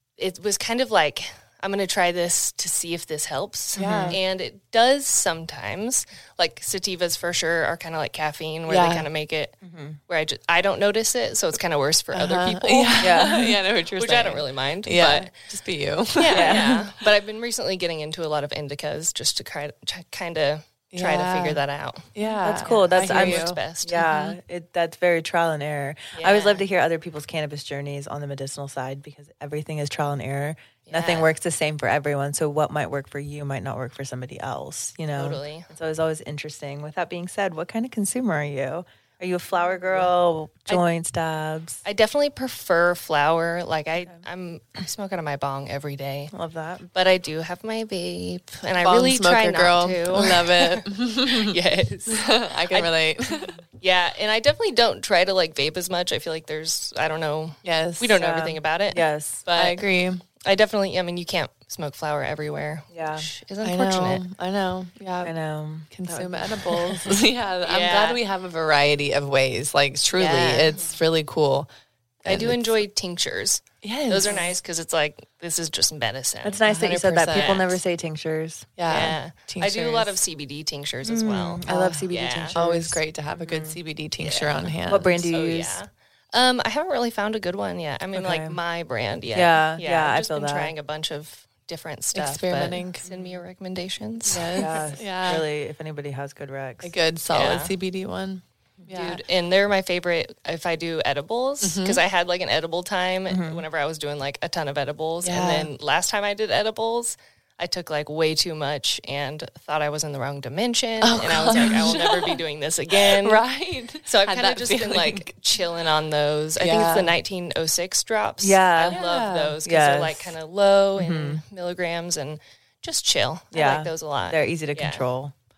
it was kind of like, I'm going to try this to see if this helps. Mm-hmm. And it does sometimes. Like sativas for sure are kind of like caffeine where Yeah. Mm-hmm. they kind of make it where I, just, I don't notice it. So it's kind of worse for other people, Uh-huh. Yeah. Yeah. I know what you're which saying. I don't really mind. Yeah. But just be you. yeah, yeah. But I've been recently getting into a lot of indicas just to try, try, kind of try Yeah. to figure that out. Yeah. That's cool. That's hear I'm What you. works best. Yeah, it, that's very trial and error. I always Yeah. love to hear other people's cannabis journeys on the medicinal side because everything is trial and error. Nothing Yeah. works the same for everyone. So what might work for you might not work for somebody else. You know, Totally. And so it's always interesting. With that being said, what kind of consumer are you? Are you a flower girl, joints, dabs? I definitely prefer flower. Like I, I'm I smoke out of my bong every day, Love that. but I do have my vape, and I Bong really try smoker not girl. to. Love it. yes, I can relate. yeah, and I definitely don't try to like vape as much. I feel like there's, I don't know, yes. we don't know Yeah. everything about it. Yes. but I I, agree. definitely. I mean, you can't smoke flower everywhere. Yeah. which is I unfortunate. know. I know. Yeah. I know. Consume edibles. yeah, I'm Yeah. glad we have a variety of ways. Like truly, Yeah. it's really cool. I do enjoy tinctures. Yes, Those are nice because it's like this is just medicine. It's nice that you said that. People 100%. never say tinctures. Yeah, Yeah, I do a lot of CBD tinctures as well. I love CBD yeah. tinctures. Always great to have a good CBD tincture on hand. What brand do you Oh use? Yeah. Um, I haven't really found a good one yet. I mean, Okay. like my brand yet. Yeah, yeah, I've I just feel been that. trying a bunch of different stuff. but Experimenting. Send me your recommendations, Yes. Yeah. Really, if anybody has good recs. A good solid Yeah. CBD one. Yeah. Mm-hmm. dude. And they're my favorite if I do edibles because I had like an edible time whenever I was doing like a ton of edibles, Yeah. and then last time I did edibles. I took like way too much and thought I was in the wrong dimension. and I was like, I will never be doing this again. Oh, Right. So I've Had kind of that just been feeling. like chilling on those. I think Yeah. it's the 1906 drops. Yeah. I love those because Yes. they're like kind of Mm-hmm. low in milligrams and just chill. I Yeah. like those a lot. They're easy to Yeah. control.